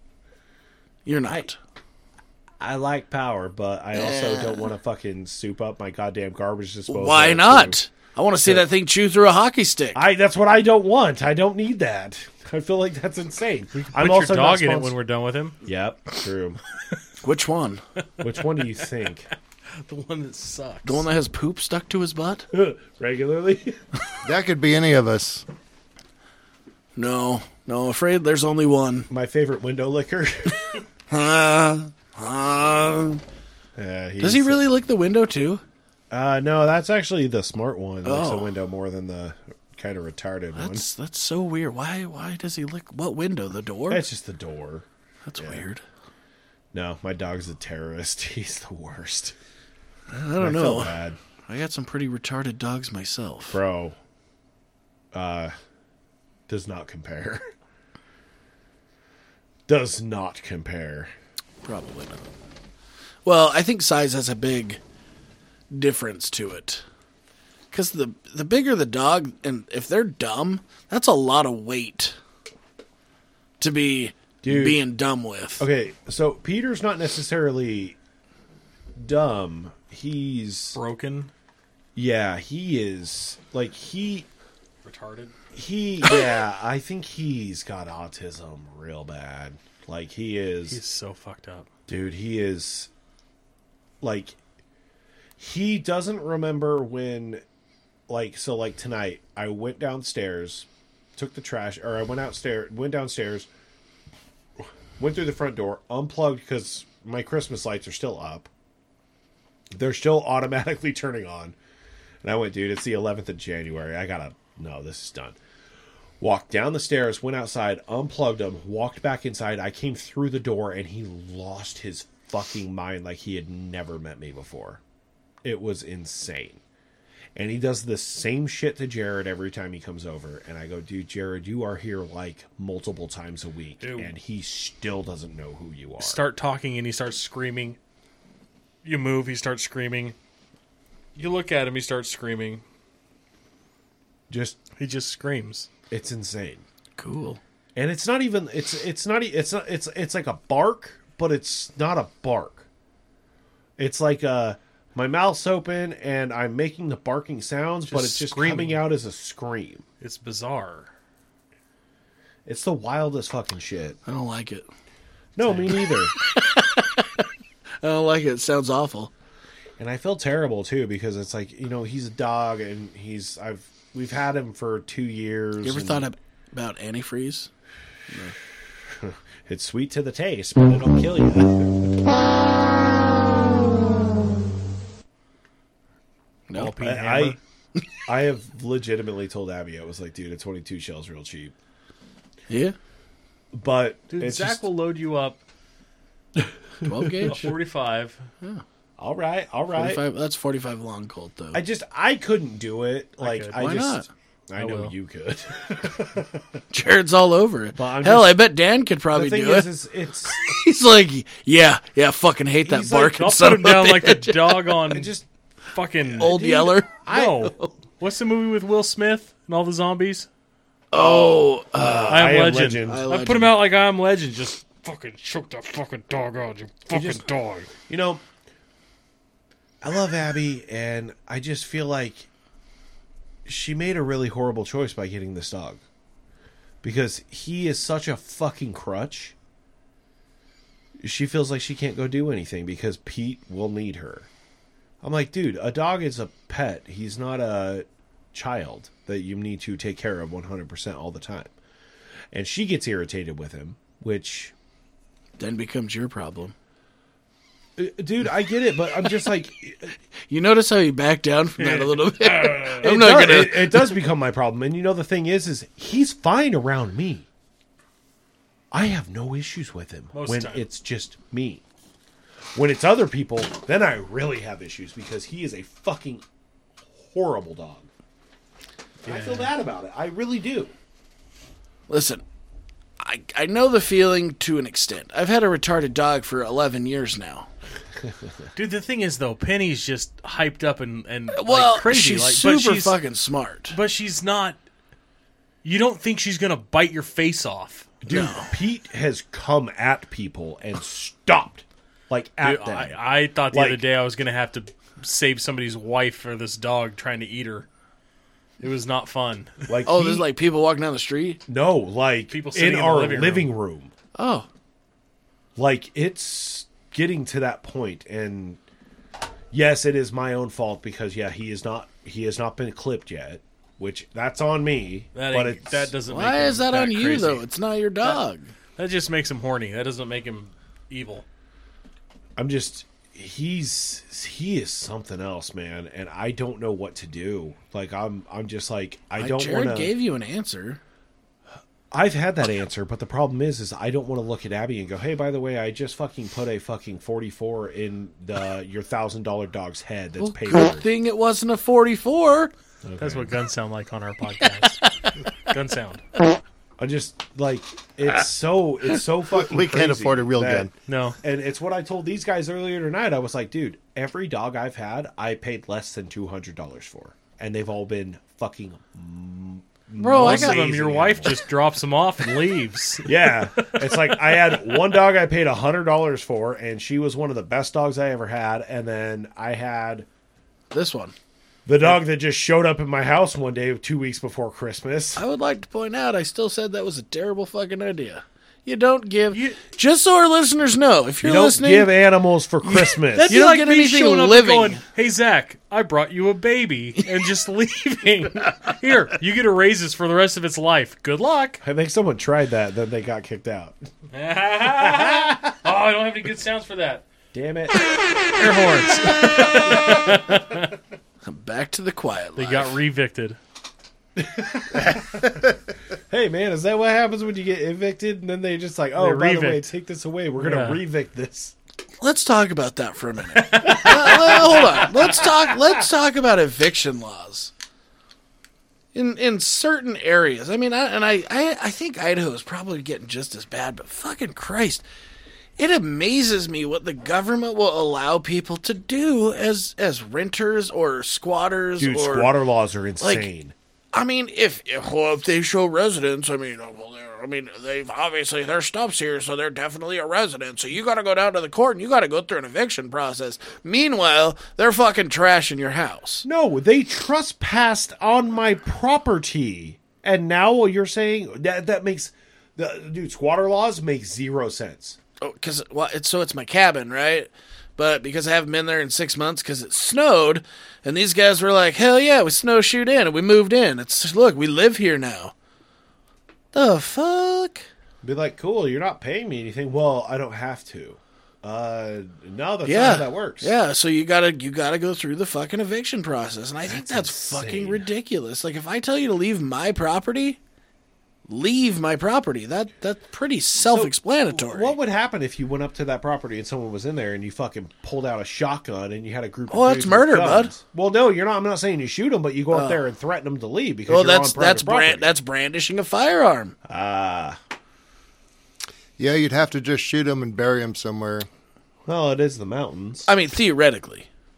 You're not. I like power, but I also don't want to fucking soup up my goddamn garbage disposal. Why to- not? I want to see that thing chew through a hockey stick. I that's what I don't want. I don't need that. I feel like that's insane. I'm Put also your dog not in it spons- when we're done with him. Yep, true. Which one? Which one do you think? The one that sucks. The one that has poop stuck to his butt? Regularly? That could be any of us. No. No, afraid there's only one. My favorite window licker. Uh, uh, Uh, Does he really lick the window too? Uh, no, that's actually the smart one. that Licks Oh. the window more than the kind of retarded That's that's so weird. Why why does he lick what window? The door? one. That's just the door. That's weird. No, my dog's a terrorist. He's the worst. I don't I feel know. bad, I got some pretty retarded dogs myself. bro. Uh, does not compare. does not compare. Probably not. Well, I think size has a big difference to it. Cuz the the bigger the dog and if they're dumb, that's a lot of weight to be Dude. being dumb with. Okay, so Peter's not necessarily dumb. He's broken, yeah, he is like he retarded. he yeah, I think he's got autism real bad. Like he is He's so fucked up. dude, he is like he doesn't remember when like so like tonight I went downstairs, took the trash or I went outstairs, went downstairs, went through the front door, unplugged cuz my Christmas lights are still up. They're still automatically turning on. And I went, dude, it's the 11th of January. I got to no, this is done. Walked down the stairs, went outside, unplugged him, walked back inside. I came through the door and he lost his fucking mind like he had never met me before. It was insane. And he does the same shit to Jared every time he comes over. And I go, dude, Jared, you are here like multiple times a week, Ew. and he still doesn't know who you are. start talking and he starts screaming. You move, he starts screaming. You look at him, he starts screaming. Just, He just screams. it's insane. Cool. and it's not even it's it's not e- it's not it's it's like a bark but it's not a bark it's like a my mouth's open and i'm making the barking sounds but Just it's just coming screaming. out as a scream It's bizarre. it's the wildest fucking shit I don't like it. no me neither I don't like it. It sounds awful. and i feel terrible too because it's like you know he's a dog and he's i've we've had him for two years You ever and thought ab- about antifreeze? it's sweet to the taste but it'll kill you No. All-peen hammer. I, I i have legitimately told abby i was like dude a 22 shell's real cheap Yeah. but Dude, it's Zach just- will load you up Twelve a gauge. 45. All right, all right. 45, that's forty-five long Colt though. I just I couldn't do it. Like could. I, Why Oh, just I I know will. you could. Jared's all over it. But I'm Hell, just- I bet Dan could the probably thing do is, it. is it's he's like, yeah, yeah, I fucking hate that He's like, barking I'll son put him of a down like the bitch. dog on just fucking old Yeller. No. What's the movie with Will Smith and all the zombies? Oh, uh, I am, I am legend. Legend. I I, Am put Legend. him out like I am legend. Just fucking choke that fucking dog out. You fucking just- dog. you know. I love Abby, and I just feel like she made a really horrible choice by getting this dog because he is such a fucking crutch. She feels like she can't go do anything because Pete will need her. I'm like, dude, a dog is a pet. He's not a child that you need to take care of 100% all the time. And she gets irritated with him, which then becomes your problem. Uh, dude, I get it, but I'm just like You notice how he backed down from that a little bit. I'm it not does- gonna. It, it does become my problem, and you know the thing is, is he's fine around me. I have no issues with him Most when time. it's just me. When it's other people, then I really have issues because he is a fucking horrible dog. I feel bad about it. I really do. Listen, I I know the feeling to an extent. I've had a retarded dog for 11 years now. Dude, the thing is though, Penny's just hyped up and and Well, like crazy. she's like, super but she's fucking smart. but she's not. You don't think she's gonna bite your face off? Dude, Pete has come at people and stopped, like at Dude, them. I, I thought the Like- other day I was gonna have to save somebody's wife for this dog trying to eat her. It was not fun. like oh, he- there's like people walking down the street. no, like People sitting in in the our living room. living room. Oh, like it's getting to that point and yes it is my own fault because yeah he is not he has not been clipped yet which that's on me That but ain't- it's that doesn't. make why him is that, on you crazy. though? It's not your dog. That just makes him horny. That doesn't make him evil. i'm just he's he is something else man and i don't know what to do like i'm i'm just like i Like, don't Jared want to gave you an answer. i've had that answer but the problem is is i don't want to look at abby and go hey by the way i just fucking put a fucking 44 in the your thousand dollar dog's head that's paid Good thing it wasn't a 44. That's what guns sound like on our podcast. gun sound. I just like it's so it's so fucking. We can't crazy afford a real gun. No. and it's what I told these guys earlier tonight. I was like, dude, every dog I've had, I paid less than two hundred dollars for, and they've all been fucking. Bro, I Most of got them, amazing your wife just drops them off and leaves. Yeah, it's like I had one dog I paid hundred dollars for, and she was one of the best dogs I ever had, and then I had. this one. The dog that just showed up at my house one day, two weeks before Christmas. I would like to point out, I still said that was a terrible fucking idea. You don't give. You- just so our listeners know, if you're You don't listening, give animals for Christmas. You don't get anything living. hey Zach, I brought you a baby, and just leaving. Here, you get a raises for the rest of its life. Good luck. I think someone tried that, then they got kicked out. Oh, I don't have any good sounds for that. Damn it. Air horns. back to the quiet They life. got revicted. Hey man, is that what happens when you get evicted? And then they just like, oh, They by the way, revict. take this away. We're gonna Yeah. revict this. let's talk about that for a minute. Uh, uh, hold on. Let's talk. Let's talk about eviction laws. In in certain areas, I mean, I, and I, I I think Idaho is probably getting just as bad. But fucking Christ, it amazes me what the government will allow people to do as as renters or squatters Dude, or squatter laws are insane. I mean, if if, well, if they show residence, I mean, uh, well, they're- I mean, they've obviously their stuff's here, so they're definitely a resident. So you got to go down to the court and you got to go through an eviction process. Meanwhile, they're fucking trashing your house. no, they trespassed on my property, and now you're saying that that makes the dude squatter laws make zero sense. Because Oh, well, it's so it's my cabin, right? But because I haven't been there in six months because it snowed, and these guys were like, "Hell yeah, we snowshoed in and we moved in." It's look, we live here now. The fuck. Be like, cool, you're not paying me anything. Well, I don't have to. Uh, no, that's yeah not how that works. yeah so you gotta you gotta go through the fucking eviction process and i think that's insane. fucking ridiculous like if i tell you to leave my property leave my property that that's pretty self-explanatory What would happen if you went up to that property and someone was in there and you fucking pulled out a shotgun and you had a group? Well, of Oh, that's dudes with murder, Oh. guns? Well, no, you're not. I'm not saying you shoot them, but you go up there and threaten them to leave because well you're that's on private that's brand, property. that's brandishing a firearm Yeah, you'd have to just shoot him and bury him somewhere. well, it is the mountains. i mean theoretically